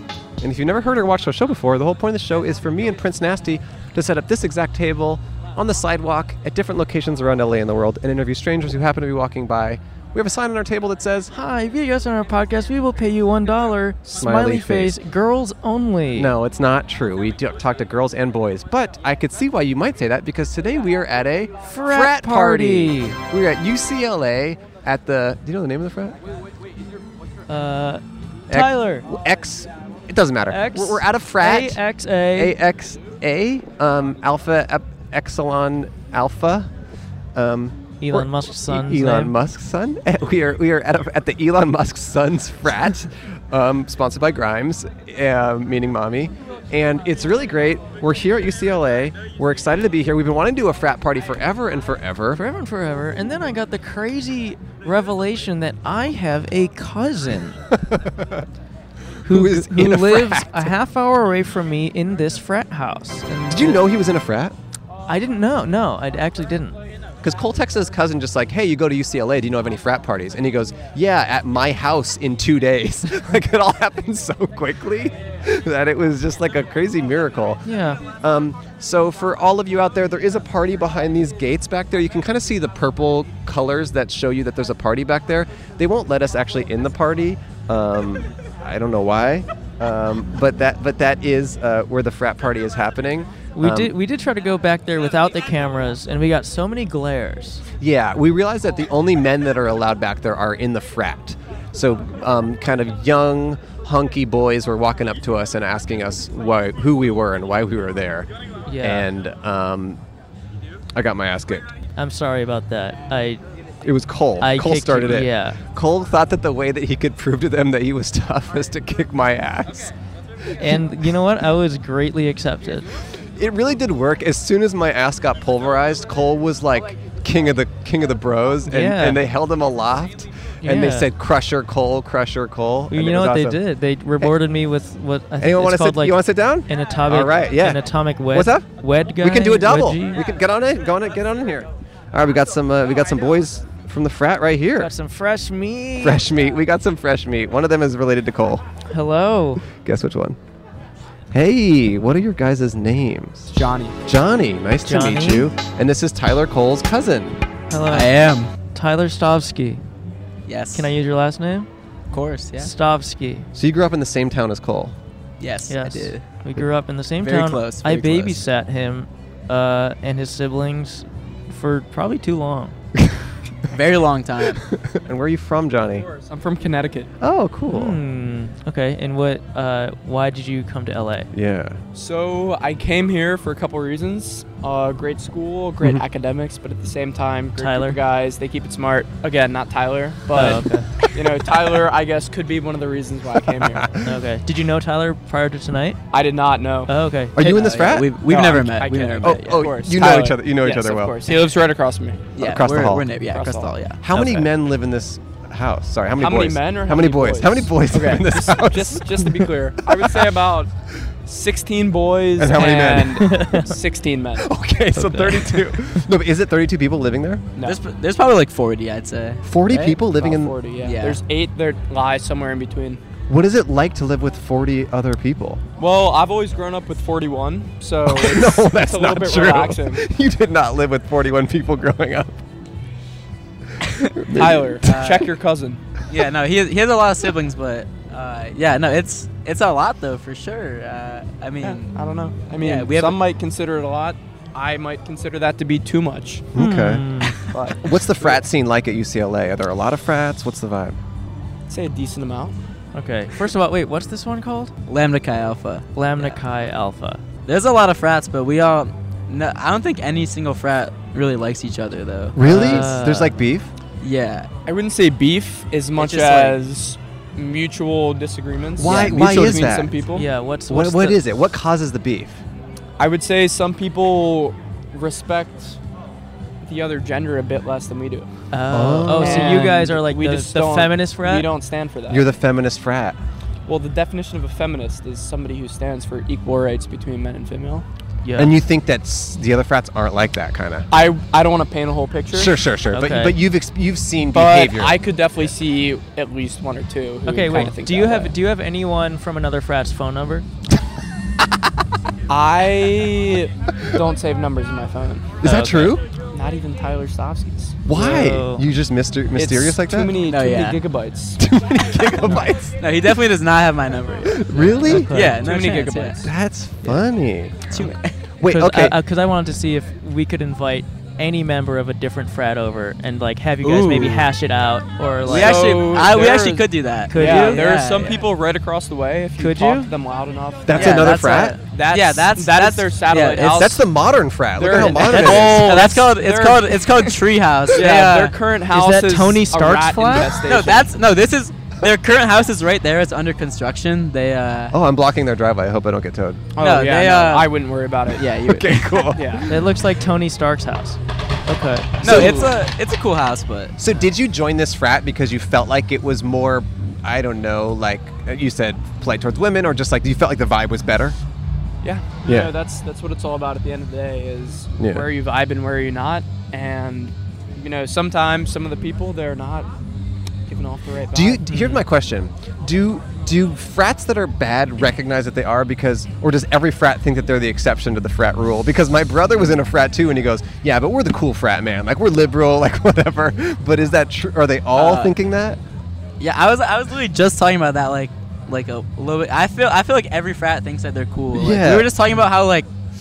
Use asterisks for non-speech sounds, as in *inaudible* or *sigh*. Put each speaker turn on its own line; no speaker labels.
And if you've never heard or watched our show before, the whole point of the show is for me and Prince Nasty to set up this exact table on the sidewalk at different locations around LA and the world and interview strangers who happen to be walking by. We have a sign on our table that says,
Hi, if you guys are on our podcast, we will pay you one dollar. Smiley,
face.
face. girls only.
No, it's not true. We do talk to girls and boys. But I could see why you might say that because today we are at a
Frat
party. We're at UCLA at the. Do you know the name of the frat?
Uh, Tyler.
X. It doesn't matter.
X.
We're, we're at a frat.
AXA.
AXA. Um, alpha Ep- Exelon Alpha. Um,
Elon
we're-
Musk's
E-
son's
Elon
name.
Musk's son. *laughs* We are we are at, a, at the Elon Musk's son's
*laughs*
frat, um, sponsored by Grimes, uh, meaning mommy, and it's really great. We're here at UCLA. We're excited to be here. We've been wanting to do a frat party forever and forever.
forever and forever. And then I got the crazy revelation that I have a
*laughs*
cousin
Who is
who
in a
lives
frat.
a half hour away from me in this frat house. And
Did you know he was in a frat?
I didn't know. No, I actually didn't.
Because Cole texts his cousin just like, "Hey, you go to UCLA? Do you know of any frat parties?" And he goes, "Yeah, at my house in two days." *laughs* like it all happened so quickly *laughs* that it was just like a crazy miracle.
Yeah.
Um, so for all of you out there, there is a party behind these gates back there. You can kind of see the purple colors that show you that there's a party back there. They won't let us actually in the party. Um, I don't know why, um, but that but that is uh, where the frat party is happening.
We
Um,
did. We did try to go back there without the cameras, and we got so many glares.
Yeah, we realized that the only men that are allowed back there are in the frat. So, um, kind of young, hunky boys were walking up to us and asking us why, who we were and why we were there.
Yeah.
And um, I got my ass kicked.
I'm sorry about that. I
It was Cole.
I
Cole
kicked
started
you-
it.
yeah.
Cole thought that the way that he could prove to them that he was *laughs* tough was to kick my ass.
and you know what? I was greatly accepted.
it really did work. As soon as my ass got pulverized, Cole was like king of the king of the bros, and,
Yeah.
and they held him aloft, and they
Yeah.
said Crusher Cole, Crusher Cole. and
you
it
know
was
what they
awesome.
did? They rewarded me with what I think
Anyone
it's
want to
called
sit?
like
you want to sit down?
an atomic.
All right, yeah.
An atomic wed.
What's up?
Wed guy.
we can do a double.
wedgie.
We can get on in. Go on in. Get on in here. All right, we got some. Uh, we got some boys from the frat right here.
Got some fresh meat.
fresh meat. We got some fresh meat. One of them is related to Cole.
Hello.
Guess which one? Hey, what are your guys' names?
Johnny.
Johnny, nice to meet
Johnny.
you. And this is Tyler Cole's cousin.
Hello.
I am.
Tyler Stovsky.
Yes.
Can I use your last name?
Of course. Yeah.
Stovsky.
So you grew up in the same town as Cole.
Yes.
Yes.
I did.
We grew up in the same
Very
town.
close,
I
very close.
babysat him uh, and his siblings for probably too long.
*laughs* Very long time.
*laughs* And where are you from, Johnny?
I'm from Connecticut.
Oh, cool.
Hmm. Okay. And what? Uh, why did you come to LA?
Yeah.
So I came here for a couple reasons. Uh, great school,
Mm-hmm.
great academics, but at the same time, great group
Tyler.
of guys. They keep it smart. Again, not Tyler, but
Oh,
you know, Tyler. I guess could be one of the reasons why I came here.
Okay. Did you know Tyler prior to tonight?
I did not know.
Oh, okay.
Are you in this
Uh,
frat?
yeah, we've we've
No,
never
I-
met.
I
we've
can't.
never
oh,
met. yeah.
oh,
Of course.
you know each
Tyler.
other. You know each
Yes,
other
of
well.
course. He lives right across from me.
yeah,
across the
we're,
hall.
We're neigh- yeah,
Across
across
the
the hall.
hall.
Yeah.
How many
Okay.
men live in this house? Sorry, how many
How many
boys?
men or
how,
how
many
many
boys?
boys?
How many boys live
Okay.
in this house?
*laughs* Just, just to be
*laughs*
clear, I would say about 16 boys
And how many men?
and 16 men.
*laughs* okay, so
*laughs*
32. *laughs* no, but is it 32 people living there?
No.
There's, pr- there's probably like 40, I'd say.
40
Right?
people living
About
in
40, yeah.
Yeah.
There's eight that lie somewhere in between.
What is it like to live with 40 other people?
Well, I've always grown up with 41,
*laughs*
so it's,
no,
it's
that's
a little
not
bit
true.
relaxing.
*laughs* You did not live with 41 people growing up. *laughs*
Tyler,
Uh,
*laughs* check your cousin.
*laughs* yeah, no, he has, he has a lot of siblings, but uh, yeah, no, it's it's a lot though for sure. Uh, I mean,
I don't know. I mean,
Yeah, we have
some
a-
might consider it a lot. I might consider that to be too much.
Okay.
Hmm.
*laughs* But
What's the frat scene like at UCLA? Are there a lot of frats? What's the vibe?
I'd say a decent amount.
Okay. First of all, wait. What's this one called?
Lambda Chi Alpha.
Lambda
Yeah.
Chi Alpha.
There's a lot of frats, but we all. No, I don't think any single frat really likes each other though.
Really?
Uh,
There's like beef?
Yeah.
I wouldn't say beef as much
just
as mutual disagreements.
Why-
Yeah,
why
mutual
is
between
that?
Some people.
Yeah. What's
What,
what's
what
the-
is it? What causes the beef?
I would say some people respect the other gender a bit less than we do.
Oh, oh, so you
And
guys are like
we
the,
just
the
don't-
feminist frat.
We don't stand for that.
You're the feminist frat.
Well, the definition of a feminist is somebody who stands for equal rights between men and female.
Yeah.
And you think that s- the other frats aren't like that kind of.
I, I don't want to paint a whole picture.
Sure, sure, sure.
Okay.
But, but you've ex- you've seen
But
behavior.
I could definitely see at least one or two. Who
okay.
kinda
Wait.
think
Do
that
you have
way.
do you have anyone from another frat's phone number?
*laughs*
*laughs*
I don't save numbers in my phone.
Is that
Oh, Okay.
true?
Not even Tyler Stovsky's.
Why?
Whoa.
You just myster- mysterious
It's
like
too
that?
Many,
No,
too
Oh, yeah.
many
*laughs*
gigabytes.
Too
*laughs*
many gigabytes.
No, he definitely does not have my number.
really?
Okay.
yeah,
Too
no
many
chance,
gigabytes.
That's funny.
yeah. Too *laughs* many.
Wait, okay.
Because I, wanted to see if we could invite any member of a different frat over and like have you guys maybe
Ooh.
hash it out or
we
like.
actually,
So
I, we
there's-
actually could do that.
Could
oh, yeah,
you?
there are
Yeah,
some
yeah.
people right across the way. If you
Could
talk
you?
to them loud enough,
That's
Yeah,
another
that's
frat?
a-
That's,
yeah, that's
that is
that's-
their satellite
yeah, it's-
house.
That's the modern frat. Look at
They're-
how modern it
that's-
is.
Oh, that's called. It's
they're-
called. It's called Treehouse.
yeah,
yeah.
their current house
that Tony Stark's
a rat
flat?
infestation.
No, that's no. This is their current house is right there. It's under construction. They uh.
*laughs* Oh, I'm blocking their driveway. I hope I don't get towed.
Oh,
No,
yeah,
they,
no,
uh,
I wouldn't worry about it.
Yeah. You
Okay,
*laughs*
cool.
yeah.
It looks like Tony Stark's house. Okay.
No,
So-
it's a it's a cool house, but
So, did you join this frat because you felt like it was more, I don't know, like uh, you said, polite towards women, or just like you felt like the vibe was better?
Yeah.
Yeah.
You know, that's that's what it's all about at the end of the day is
Yeah.
where you vibe and where you're not. And you know, sometimes some of the people they're not giving off the right vibe.
Do you? Here's my question: Do do frats that are bad recognize that they are because, or does every frat think that they're the exception to the frat rule? Because my brother was in a frat too, and he goes, "Yeah, but we're the cool frat, man. Like we're liberal, *laughs* like whatever." But is that true? Are they all
Uh,
thinking that?
yeah, I was I was literally just talking about that like like a little bit. I feel I feel like every frat thinks that they're cool. Like,
Yeah.
we were just talking about how like